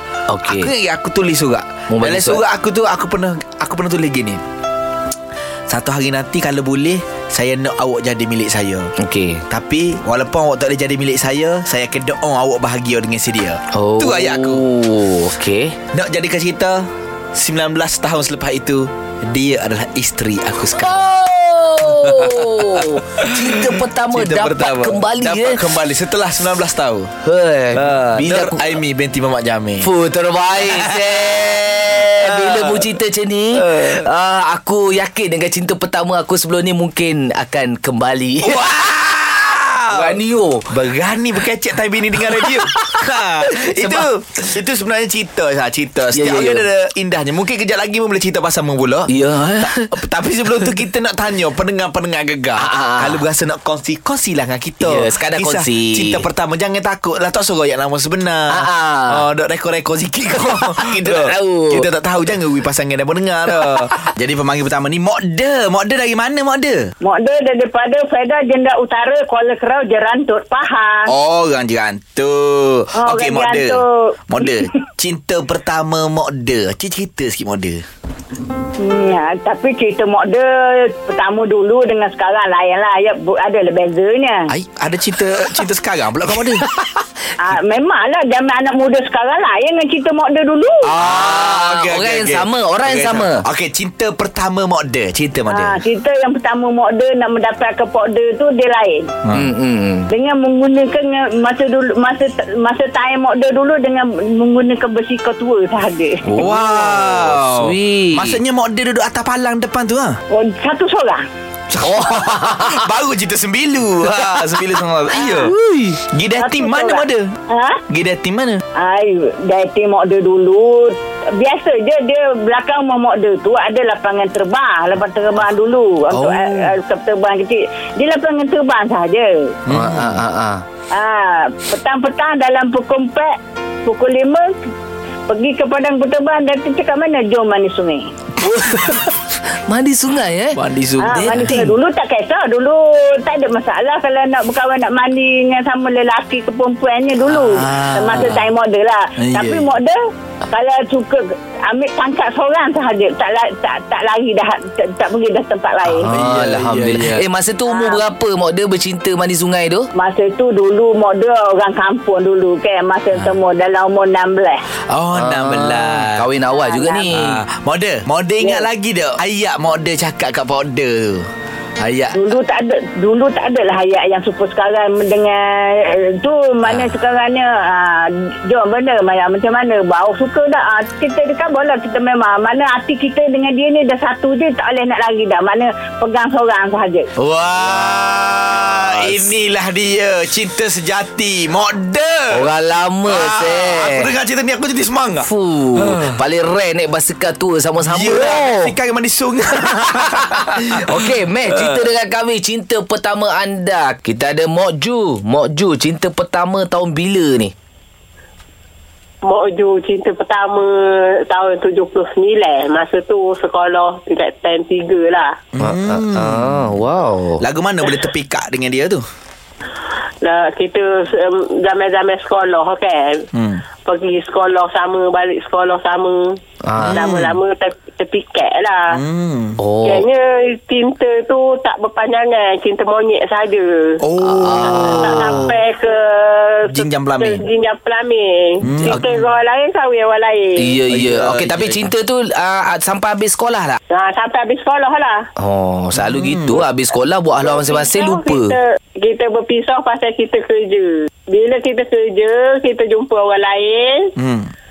Okey. Aku ingat aku tulis surat. Mu bagi Dalam surat. surat aku tu aku pernah aku pernah tulis gini. Satu hari nanti kalau boleh saya nak awak jadi milik saya. Okey. Tapi walaupun awak tak boleh jadi milik saya, saya akan doa awak bahagia dengan sedia. Oh. Tu ayat aku. Okey. Nak jadikan cerita 19 tahun selepas itu Dia adalah isteri aku sekarang Oh. Cinta pertama Cerita dapat kembali eh. Dapat kembali Setelah 19 tahun Hei, uh, bila Bila aku Aimi binti Mamat Jami Fu terbaik Zed. Ha. Bila mu cerita macam ni uh, Aku yakin dengan cinta pertama aku sebelum ni Mungkin akan kembali Berani yo Berani berkecek time ini dengan radio ha, Itu Itu sebenarnya cerita Syah, Cerita ya, Setiap yeah, yeah, ya. orang ada indahnya Mungkin kejap lagi pun boleh cerita pasal mu pula Ya Tapi sebelum tu kita nak tanya pendengar-pendengar gegar. ah. Kalau berasa nak kongsi, kongsilah dengan kita. Ya, sekadar kongsi. Cinta pertama jangan takut lah tak suruh yang nama sebenar. Ah, ah. Oh, dok rekod-rekod sikit kau. Kita Dok, tak tahu. Kita tak tahu jangan we pasangan dan pendengar dah. Jadi pemanggil pertama ni Mokda. Mokda dari mana Mokda? Mokda daripada Fedah Jenda Utara Kuala Kerau Oh. Jerantut Pahang. Orang jerantuk. Orang Okey Mokda. jerantuk. Mokda, cinta pertama Mokda. Cik cerita sikit Mokda. Hmm, ya, tapi cerita Mokda pertama dulu dengan sekarang lain lah. Ya, bu- ada lah bezanya. Ai, ada cerita cerita sekarang pula kau Mokda. Ah, memanglah zaman anak muda sekarang lain dengan cerita Mokda dulu. Ah, okey, orang yang sama, orang yang sama. Okey, cinta pertama Mokda, cerita Mokda. Ah, cerita yang pertama Mokda nak mendapatkan Pokda tu dia lain. Ha. hmm, hmm. Dengan menggunakan masa dulu masa masa time Mokda dulu dengan menggunakan besi ketua sahaja. Oh. Wow Oh, Sweet. Maksudnya Mokda duduk atas palang depan tu ha? Oh, satu seorang. Oh, baru cerita sembilu ha, Ah. Sembilu sama Iya Gidati Satu mana seorang. Mokda? Ha? Gidati mana? Ai, dating mak dia dulu. Biasa je dia belakang rumah mak dia tu ada lapangan terbang, lapangan terbang dulu. Oh. Untuk uh, terbang kecil. Dia lapangan terbang saja. Hmm. Ah, ah, ah, ah. Ah, petang-petang dalam pukul 4, pukul 5 pergi ke padang berterbang dan dia cakap mana jom mandi sungai. Mandi sungai eh Mandi Zoom Ah, mandi sungai dulu tak kisah. Dulu tak ada masalah kalau nak berkawan nak mandi dengan sama lelaki ke perempuannya dulu. Ah. Masa time model lah. Ya. Tapi model kalau suka ambil pangkat seorang sahaja tak la- tak tak lari dah tak, tak pergi dah tempat lain. Ah, Ya, ya, Alhamdulillah ya. Eh masa tu umur berapa Mok dia bercinta mandi sungai tu Masa tu dulu model orang kampung dulu kan Ah. masa ha. temu dalam umur 16. Oh, enam Ah, belas Kahwin awal juga ni Ah, Mokda Mokda ingat lagi tak Ayat Mokda cakap kat Mokda tu Ayat Dulu tak ada dulu tak ada lah hayat yang super sekarang dengan eh, tu mana sekarangnya ah, jom benda Maya macam mana bau suka dah ah, kita dekat bola kita memang mana hati kita dengan dia ni dah satu je tak boleh nak lari dah mana pegang seorang sahaja. Wah, inilah dia cinta sejati Mokda. Orang lama ah, Seh Aku dengar cerita ni aku jadi semangat. Fu Paling rare naik basikal tua sama-sama Ya, tau. Sikang yang mandi sungai. Okey, Meh, Ha. cerita dengan kami cinta pertama anda. Kita ada Mok Ju. Mok Ju, cinta pertama tahun bila ni? Mak Ju cinta pertama tahun 79 masa tu sekolah tingkat time 3 lah Hmm. Ah, ah, wow. Lagu mana boleh terpikat dengan dia tu? lah kita um, zaman-zaman sekolah kan hmm. pergi sekolah sama balik sekolah sama Ah. lama-lama ter, terpikat lah hmm. Oh. Ya, Kayaknya cinta tu tak berpanjangan Cinta monyet saja. Ah. Oh. Tak sampai ke Jinjam ke- pelamin. ke Jinjam pelamin hmm. Cinta orang lain Kahwin orang lain Iya, iya. Ya, Okey, tapi ya, cinta tu ah, sampai habis sekolah tak? ha, Sampai habis sekolah lah Oh, selalu Hmm. gitu habis sekolah buat haluan masing-masing Pisau, Oh, Kita, lupa. kita berpisah pasal kita kerja. Bila kita kerja, kita jumpa orang lain. Hmm.